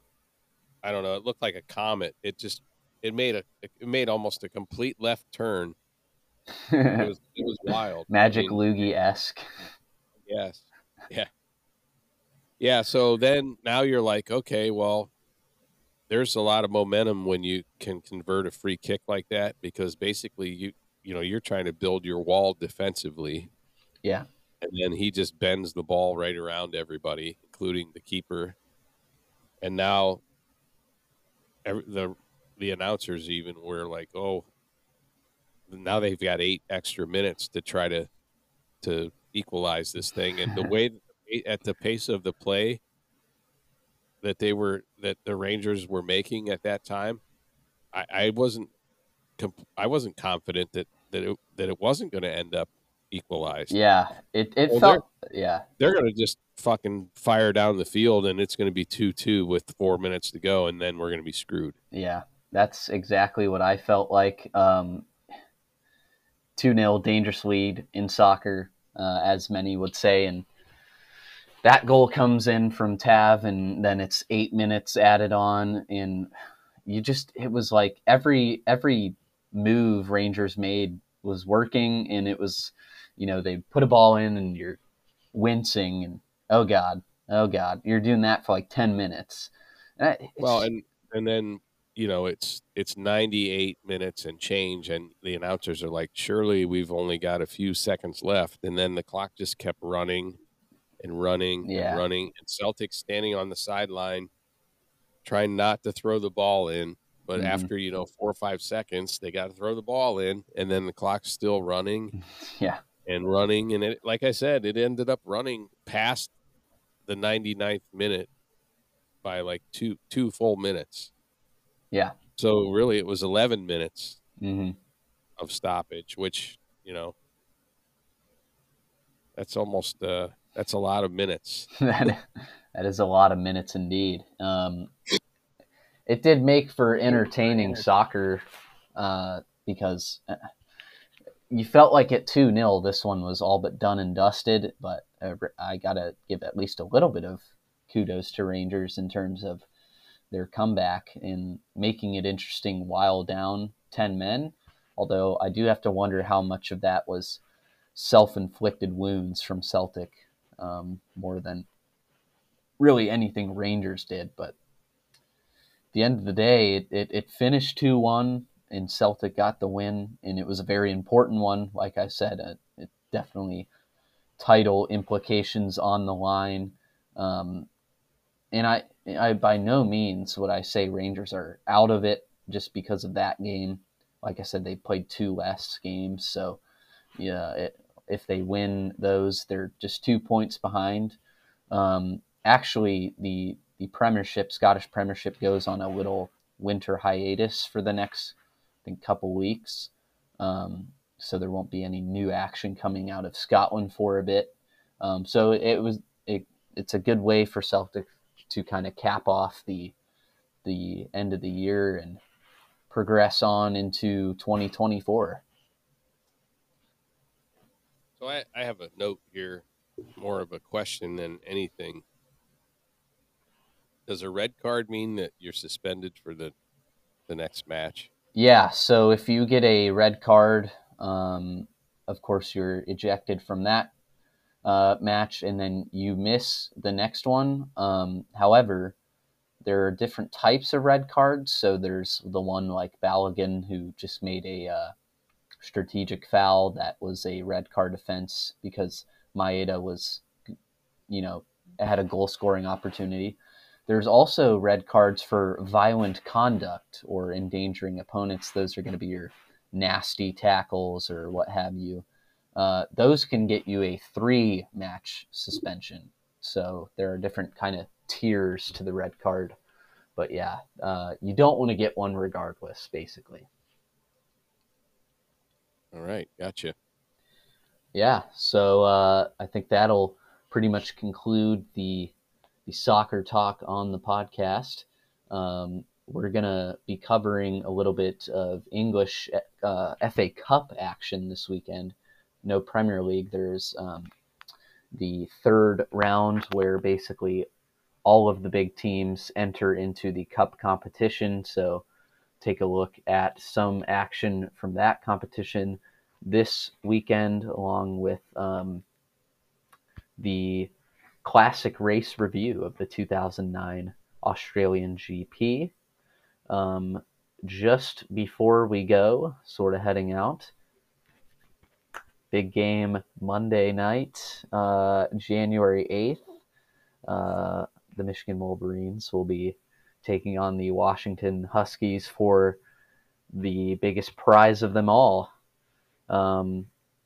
I don't know. It looked like a comet. It just it made a it made almost a complete left turn. It was it was wild. I Magic mean, Loogie esque. Yes. Yeah. Yeah. So then now you're like, okay, well, there's a lot of momentum when you can convert a free kick like that because basically you you know you're trying to build your wall defensively. Yeah. And then he just bends the ball right around everybody, including the keeper. And now every, the the announcers even were like, "Oh, now they've got eight extra minutes to try to to equalize this thing." And the way at the pace of the play that they were that the Rangers were making at that time, I, I wasn't comp- I wasn't confident that that it, that it wasn't going to end up equalized. Yeah, it, it Well, felt, yeah, They're going to just fucking fire down the field, and it's going to be two two with four minutes to go, and then we're going to be screwed. Yeah, that's exactly what I felt like. Um, 2 0 dangerous lead in soccer, uh, as many would say. And that goal comes in from Tav, and then it's eight minutes added on. And you just, it was like every, every move Rangers made was working, and it was, you know, they put a ball in, and you're wincing, and oh god, oh god, you're doing that for like ten minutes. Uh, and I- Well, and and then you know it's it's 98 minutes and change, and the announcers are like, "Surely we've only got a few seconds left," and then the clock just kept running and running Yeah. and running, and Celtics standing on the sideline, trying not to throw the ball in. But Mhm. after you know four or five seconds, they got to throw the ball in, and then the clock's still running yeah, and running, and it, like I said, it ended up running past the 99th minute by like two two full minutes. yeah, So really, it was 11 minutes hmm of stoppage, which you know, that's almost uh, that's a lot of minutes. that is a lot of minutes indeed. Um, it did make for entertaining soccer uh, because uh, you felt like at 2 0, this one was all but done and dusted. But uh, I got to give at least a little bit of kudos to Rangers in terms of their comeback and making it interesting while down 10 men. Although I do have to wonder how much of that was self inflicted wounds from Celtic um, more than really anything Rangers did. But at the end of the day, it, it, it finished 2 1, and Celtic got the win, and it was a very important one. Like I said, uh, it definitely title implications on the line. Um, and I, I, by no means would I say Rangers are out of it just because of that game. Like I said, they played two less games, so yeah, it, if they win those, they're just two points behind. Um, actually, the the Premiership, Scottish Premiership, goes on a little winter hiatus for the next, I think, couple weeks. Um, so there won't be any new action coming out of Scotland for a bit. Um, so it was it, it's a good way for Celtic to kind of cap off the the end of the year and progress on into 2024. So I, I have a note here, more of a question than anything. Does a red card mean that you're suspended for the the next match? Yeah, so if you get a red card, um, of course you're ejected from that uh, match, and then you miss the next one. Um, however, there are different types of red cards. So there's the one like Balogun who just made a uh, strategic foul that was a red card offense because Maeda was, you know, had a goal scoring opportunity. There's also red cards for violent conduct or endangering opponents. Those are going to be your nasty tackles or what have you. Uh, those can get you a three match suspension. So there are different kind of tiers to the red card. But yeah, uh, you don't want to get one regardless, basically. All right, gotcha. Yeah, so uh, I think that'll pretty much conclude the the soccer talk on the podcast. Um, we're gonna be covering a little bit of English uh, FA Cup action this weekend. No Premier League. There's um, the third round where basically all of the big teams enter into the cup competition. So take a look at some action from that competition this weekend, along with um, the classic race review of the 2009 Australian GP. Um, just before we go, sort of heading out, big game Monday night, uh, January 8th. Uh, the Michigan Wolverines will be taking on the Washington Huskies for the biggest prize of them all. Um,